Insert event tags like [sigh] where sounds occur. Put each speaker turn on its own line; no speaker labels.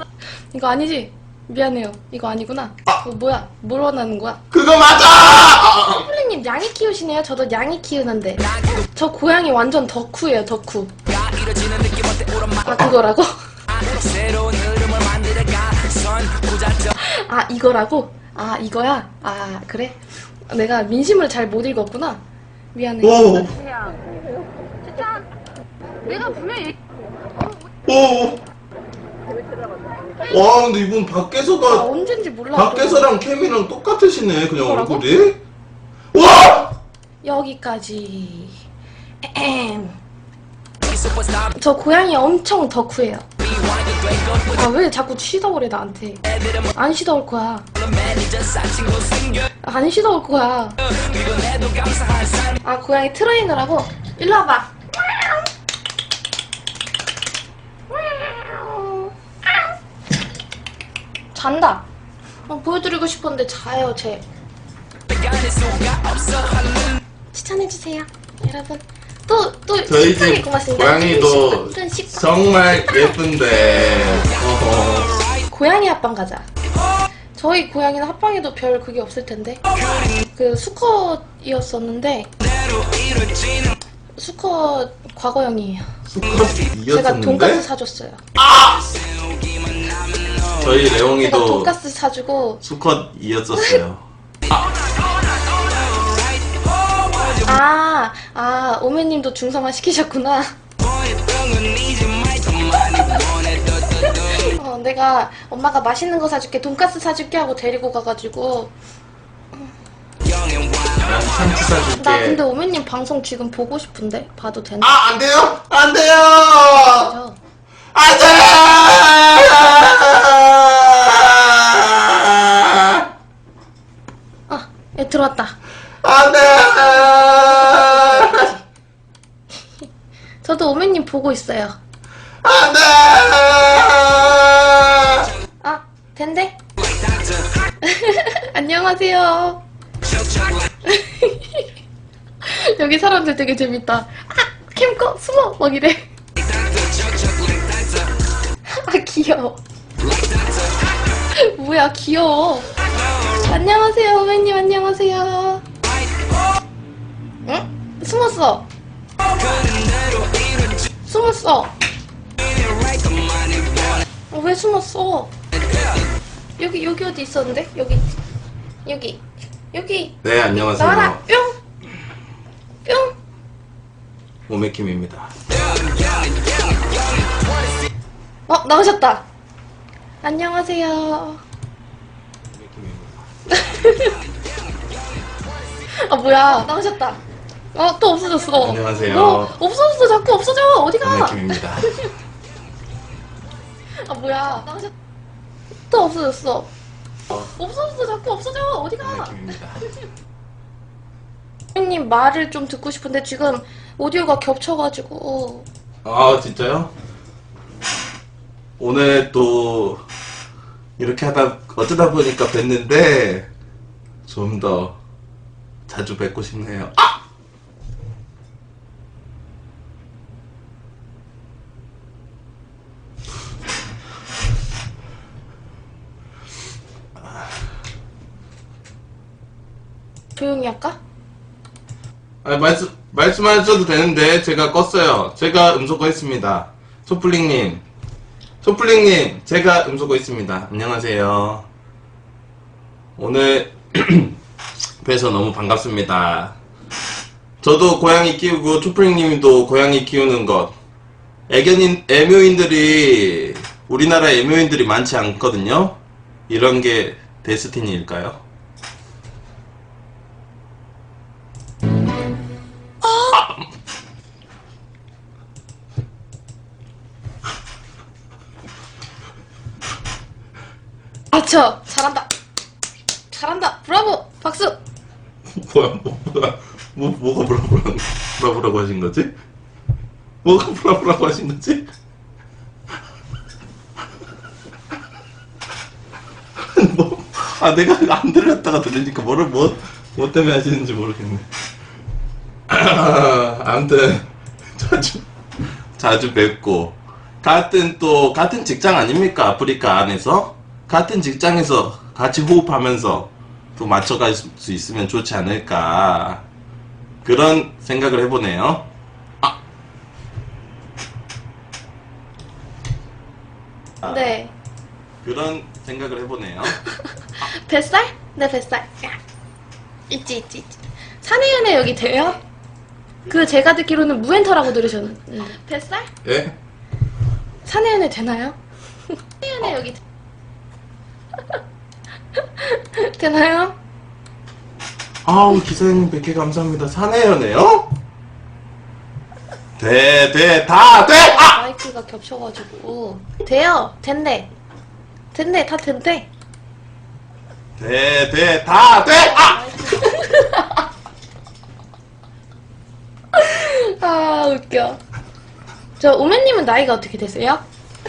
이거 아니지? 미안해요. 이거 아니구나. 이거 뭐야? 뭘 원하는 거야?
그거 맞아! 아,
플리님 양이 키우시네요. 저도 양이 키우는데. 저 고양이 완전 덕후예요, 덕후. 아, 그거라고? 아, 이거라고? 아, 이거야? 아, 그래? 내가 민심을 잘 못 읽었구나. 미안해.
오.
내가 분명히
오. 와, 근데 이분
아,
밖에서가
언젠지 몰라.
밖에서랑 캠이랑 똑같으시네. 그냥
뭐라고?
얼굴이. 와!
여기까지. 에헴. 저 고양이 엄청 덕후예요. 아, 왜 자꾸 시더오래 나한테. 안 거야. 안 시더올 거야.
이건 해도 감사한 삶
아, 고양이 트레이너라고? 일로 와봐. 잔다. 어, 보여드리고 싶었는데 자요, 쟤. 추천해주세요, 여러분. 또, 또,
저희 집
고맙습니다.
고양이도
큰 식빵.
정말 예쁜데. 어허.
고양이 합방 가자. 저희 고양이는 합방에도 별 그게 없을 텐데. 그 수컷이었었는데, 수컷 과거형이에요.
수컷이
제가 돈까스 사줬어요.
저희
제가
레옹이도
돈까스 사주고,
수컷 이었었어요.
아, 아, 오메님도 중성화 시키셨구나. 어, 내가 엄마가 맛있는 거 사줄게, 돈까스 사줄게 하고 데리고 가가지고.
난 참치 사줄게.
나 근데 오메님 방송 지금 보고 싶은데? 봐도 되나?
아, 안 돼요? 안 돼요!
저.
안 돼!
아, 얘 들어왔다.
안 돼!
저도 오메님 보고 있어요.
안 돼!
아, 된대? [laughs] 안녕하세요. [laughs] 여기 사람들 되게 재밌다. 아, 캠꺼 숨어 막 이래. [laughs] 아 귀여워. 뭐야 귀여워. 안녕하세요 오메님 안녕하세요. 응? 숨었어. 숨었어. 어, 왜 숨었어? 여기 여기 어디 있었는데? 여기 여기 여기
네,
나와라
안녕하세요.
뿅 뿅.
오메킴입니다.
어 어, 나오셨다. 안녕하세요. [laughs] 아, 뭐야. 나오셨다. 어, 또 없어졌어.
안녕하세요.
어, 없어졌어. 자꾸 없어져. 어디가?
김입니다. [laughs]
아, 뭐야. 나오셨... 또 없어졌어. 없어졌어. 자꾸 없어져. 어디가?
김입니다.
선생님 [laughs] 말을 좀 듣고 싶은데 지금 오디오가 겹쳐가지고.
아 진짜요? 오늘 또 이렇게 하다 어쩌다 보니까 뵀는데 좀 더 자주 뵙고 싶네요. 아!
조용히 할까?
아, 말씀 말씀하셔도 되는데 제가 껐어요. 제가 음소거 했습니다. 소플링님, 소플링님, 제가 음소거 했습니다. 안녕하세요. 오늘 [clears throat] 뵈서 너무 반갑습니다. 저도 고양이 키우고 초플링님도 고양이 키우는 것. 애견인 애묘인들이 우리나라 애묘인들이 많지 않거든요. 이런 게 데스티니일까요?
아쵸 잘한다 잘한다 브라보 박수 [laughs]
뭐야, 뭐, 뭐야, 뭐, 뭐가 브라브라, 브라브라고 하신 거지? 뭐가 브라브라고 하신 거지? [laughs] 뭐, 아, 내가 안 들렸다가 들리니까 뭐를, 뭐, 뭐 때문에 하시는지 모르겠네. [laughs] 아무튼, 자주, 자주 뵙고, 같은 또, 같은 직장 아닙니까? 아프리카 안에서? 같은 직장에서 같이 호흡하면서 또 맞춰갈 수 있으면 좋지 않을까. 그런 생각을 해보네요. 아. 아,
네
그런 생각을 해보네요. [laughs]
뱃살? 네 뱃살 야. 있지 있지 있지 사내연애 여기 돼요? 그 제가 듣기로는 무엔터라고 들으셨는데 뱃살?
예?
사내연애 되나요? [laughs] 사내연애 여기 [laughs] [laughs] 되나요?
아우, 기사님 100개 감사합니다. 사내연애요? 돼, 돼, 다 돼! 아!
마이크가 겹쳐가지고 돼요 된대 된대 다 된대
돼, 돼, 다 돼! 아! [laughs]
아 웃겨 저 우매님은 나이가 어떻게 되세요?